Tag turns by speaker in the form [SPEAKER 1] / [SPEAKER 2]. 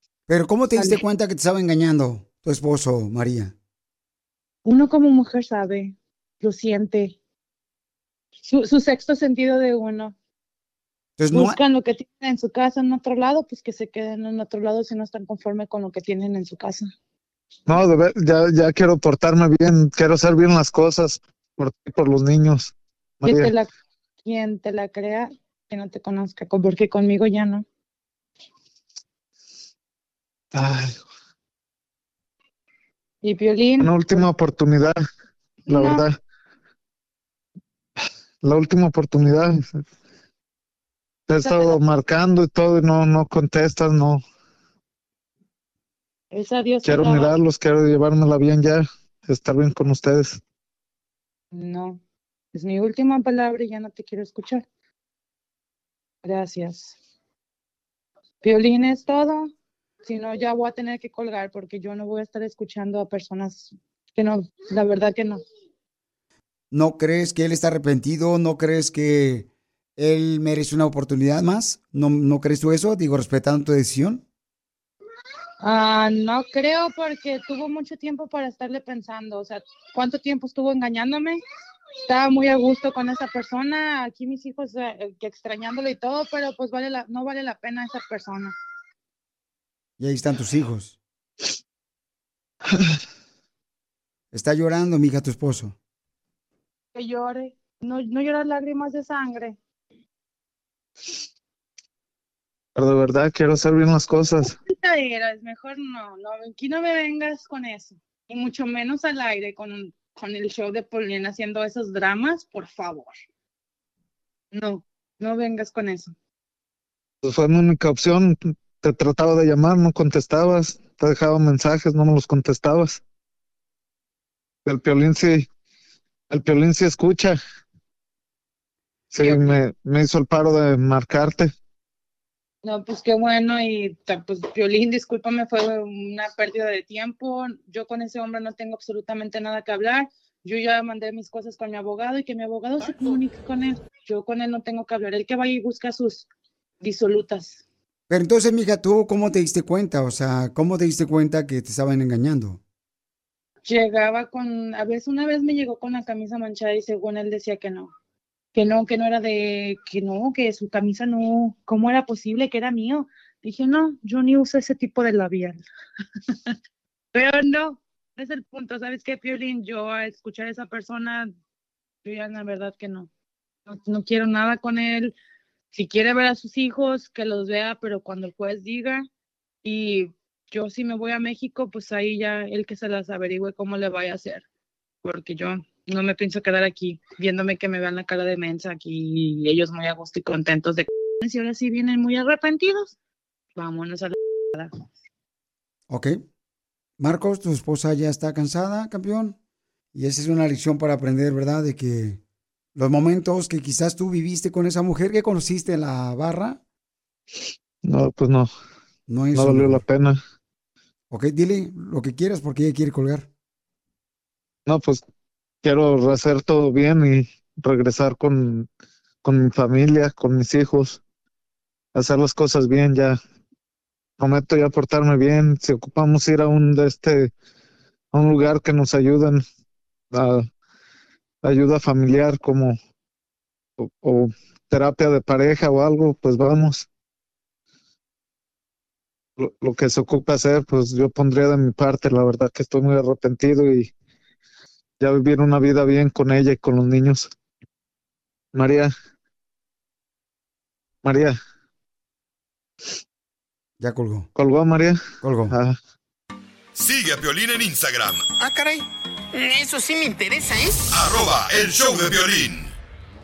[SPEAKER 1] Pero ¿cómo te diste cuenta que te estaba engañando tu esposo, María?
[SPEAKER 2] Uno como mujer sabe, lo siente. Su, su sexto sentido de uno.
[SPEAKER 1] Entonces no,
[SPEAKER 2] Buscan lo que tienen en su casa en otro lado, pues que se queden en otro lado si no están conformes con lo que tienen en su casa.
[SPEAKER 3] No, de ver- ya, ya quiero portarme bien, quiero hacer bien las cosas por ti, por los niños.
[SPEAKER 2] Te la, quien te la crea, que no te conozca, co- porque conmigo ya no.
[SPEAKER 3] Ay,
[SPEAKER 2] Y Piolín,
[SPEAKER 3] una última oportunidad, la
[SPEAKER 2] No.
[SPEAKER 3] verdad. La última oportunidad. Te he estado marcando y todo y no, no contestas, no.
[SPEAKER 2] Dios
[SPEAKER 3] Quiero
[SPEAKER 2] trabaja.
[SPEAKER 3] mirarlos, quiero llevármela bien ya, estar bien con ustedes.
[SPEAKER 2] No, es mi última palabra y ya no te quiero escuchar. Gracias. Piolín es todo. Si no, ya voy a tener que colgar porque yo no voy a estar escuchando a personas que no, la verdad que no.
[SPEAKER 1] ¿no crees que él está arrepentido? ¿No crees que él merece una oportunidad más? ¿No, no crees tú eso? Digo, respetando tu decisión.
[SPEAKER 2] Ah, no creo porque tuvo mucho tiempo para estarle pensando, o sea, ¿cuánto tiempo estuvo engañándome? Estaba muy a gusto con esa persona, aquí mis hijos eh, extrañándolo y todo, pero pues vale la, no vale la pena esa persona.
[SPEAKER 1] Y ahí están tus hijos. Está llorando, mija, tu esposo.
[SPEAKER 2] Que llore, no, no llorar lágrimas de sangre.
[SPEAKER 3] Pero de verdad quiero hacer bien las cosas.
[SPEAKER 2] Es mejor no, no, aquí no me vengas con eso, y mucho menos al aire con, con el show de Paulina haciendo esos dramas, por favor. No, no vengas con eso.
[SPEAKER 3] Pues fue mi única opción. Te trataba de llamar, no contestabas. Te dejaba mensajes, no me los contestabas. El piolín sí, el piolín sí escucha. Sí, me, me hizo el paro de marcarte.
[SPEAKER 2] No, pues qué bueno y pues Violín, discúlpame, fue una pérdida de tiempo. Yo con ese hombre no tengo absolutamente nada que hablar. Yo ya mandé mis cosas con mi abogado y que mi abogado se comunique con él. Yo con él no tengo que hablar. Él que vaya y busca sus disolutas.
[SPEAKER 1] Pero entonces, mija, ¿tú cómo te diste cuenta? O sea, ¿cómo te diste cuenta que te estaban engañando?
[SPEAKER 2] Llegaba con, a veces una vez me llegó con la camisa manchada y según él decía que no, que no, que no era de, que no, que su camisa no, ¿cómo era posible que era mío? Dije, no, yo ni uso ese tipo de labial. Pero no, es el punto, ¿sabes qué, Piolín? Yo a escuchar a esa persona, yo ya la verdad que no, no quiero nada con él. Si quiere ver a sus hijos, que los vea, pero cuando el juez diga, y yo si me voy a México, pues ahí ya él que se las averigüe cómo le vaya a hacer, porque yo no me pienso quedar aquí viéndome que me vean la cara de mensa aquí y ellos muy a gusto y contentos de y ahora sí vienen muy arrepentidos. Vámonos a la
[SPEAKER 1] ¿Ok? Marcos, tu esposa ya está cansada, campeón. Y esa es una lección para aprender, ¿verdad? De que los momentos que quizás tú viviste con esa mujer que conociste en la barra,
[SPEAKER 3] No, pues no.
[SPEAKER 1] No es
[SPEAKER 3] No valió
[SPEAKER 1] un-
[SPEAKER 3] la pena.
[SPEAKER 1] ok, dile lo que quieras porque ella quiere colgar.
[SPEAKER 3] No, pues quiero hacer todo bien y regresar con, con mi familia, con mis hijos, hacer las cosas bien ya. Prometo ya portarme bien. Si ocupamos ir a un de este, a un lugar que nos ayuden a ayuda familiar como o, o terapia de pareja o algo, pues vamos. Lo, lo que se ocupe hacer, pues yo pondría de mi parte. La verdad que estoy muy arrepentido y ya vivir una vida bien con ella y con los niños. María. María.
[SPEAKER 1] Ya colgó.
[SPEAKER 3] ¿Colgó María?
[SPEAKER 1] Colgó.
[SPEAKER 3] Ah,
[SPEAKER 4] Sigue a Piolín en Instagram,
[SPEAKER 5] Ah, caray. Eso sí me interesa, ¿eh?
[SPEAKER 4] arroba el show de violín.